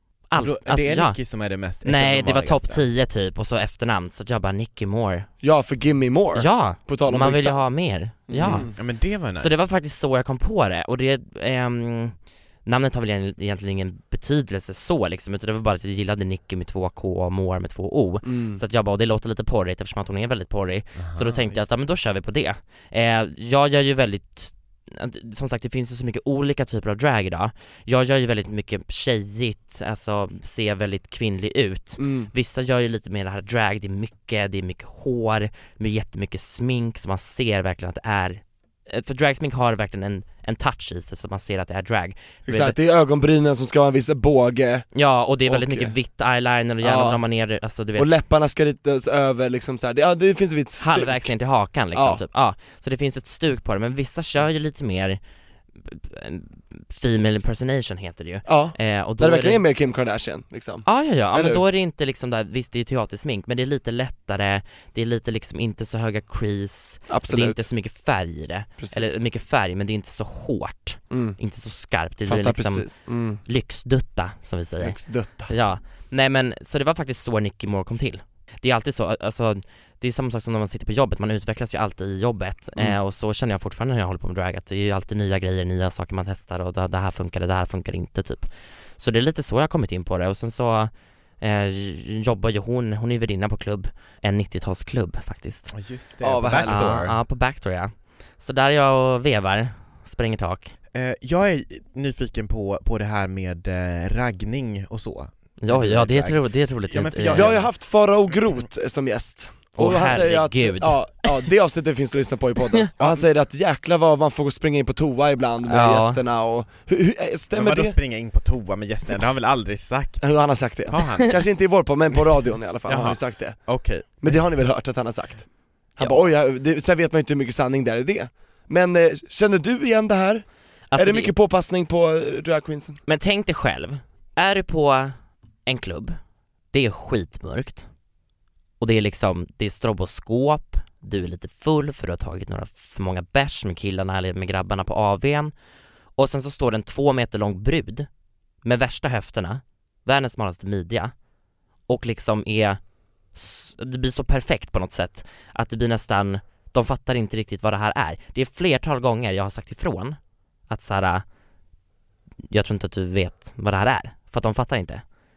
Allt, Då- alltså det är ja. Nicky som är det mest Nej det var topp ekonomiska. 10 typ och så efternamn, så att jag bara Nicky Moore Ja, för Gimme More, Ja, på tal om man att vill ju hitta. ha mer, ja. Mm. Ja men det var nice. Så det var faktiskt så jag kom på det, och det, ehm, namnet har väl egent- egentligen ingen betydelse så liksom, utan det var bara att jag gillade Nicky med två K och Moore med två O. Mm. Så att jag bara, och det låter lite porrigt eftersom att hon är väldigt porrig, så då Aha, tänkte jag att Ah, just ja, men då kör vi på det. Eh, jag gör ju väldigt som sagt det finns ju så mycket olika typer av drag idag. Jag gör ju väldigt mycket tjejigt, alltså ser väldigt kvinnlig ut. Mm. Vissa gör ju lite mer det här drag, det är mycket, det är mycket hår, med jättemycket smink så man ser verkligen att det är eh, för dragsmink har verkligen en, en touch i sig så att man ser att det är drag Exakt, det är ögonbrynen som ska ha en viss båge, Ja och det är väldigt Och- mycket vitt eyeliner och gärna Ja. drar man ner det, alltså du vet och läpparna ska ritas över liksom så här. Det, ja, det finns ett visst stuk. halvvägs ner till hakan liksom Ja. typ, ja Så det finns ett stuk på det, men vissa kör ju lite mer eh, Female impersonation heter det ju Ja, eh, och då när det är verkligen är mer Kim Kardashian liksom. Ja, ja, ja, ja Eller men hur? då är det inte liksom där, visst det är teatersmink men det är lite lättare, det är lite liksom inte så höga crease, Det är Absolut, inte så mycket färg i det, precis. eller mycket färg men det är inte så hårt, mm. inte så skarpt, det blir Fattar liksom precis. Mm. lyxdutta som vi säger Lyxdutta. Ja, nej men så det var faktiskt så Nicky Moore kom till Det är alltid så, alltså det är samma sak som när man sitter på jobbet, man utvecklas ju alltid i jobbet Mm. eh, och så känner jag fortfarande när jag håller på med drag att det är ju alltid nya grejer, nya saker man testar och det, det här funkar, det här funkar inte typ Så det är lite så jag har kommit in på det och sen så eh, jobbar ju hon, hon är ju värdinna på klubb, en 90-talsklubb faktiskt Ja just det, Ja, på vad härligt. Backdoor. Ja, ja, på backdoor ja. Så där är jag och vevar, spränger tak. Eh, jag är nyfiken på, på det här med eh, raggning och så. Ja, ja det, är Tack. tro, det är roligt. Ja, men för Eh, jag- Vi har ju haft Farao Groth eh, som gäst Åh, han säger att, herregud. ja, ja, det avsnittet finns att lyssna på i podden. Och han säger att jäklar vad man får springa in på toa ibland med Ja. gästerna och, hur, hur, Men stämmer vadå det? springa in på toa med gästerna? Det har han väl aldrig sagt? Hur han har sagt det? Har han? Kanske inte i vår podd, men på radion i alla fall har han Jaha. ju sagt det. Okej. Men det har ni väl hört att han har sagt? Han Ja. bara oj, jag- det, sen vet man ju inte hur mycket sanning där är i det. Men eh, känner du igen det här? alltså, är det mycket påpassning på eh, dragqueensen? Men tänk dig själv, är du på en klubb, det är skitmörkt och det är liksom, det är stroboskop, du är lite full för du har tagit några för många bärs med killarna eller med grabbarna på AWn och sen så står det en två meter lång brud med värsta höfterna, världens smalaste midja och liksom är, s- det blir så perfekt på något sätt att det blir nästan, de fattar inte riktigt vad det här är. Det är flertal gånger jag har sagt ifrån att så här, jag tror inte att du vet vad det här är, för att de fattar inte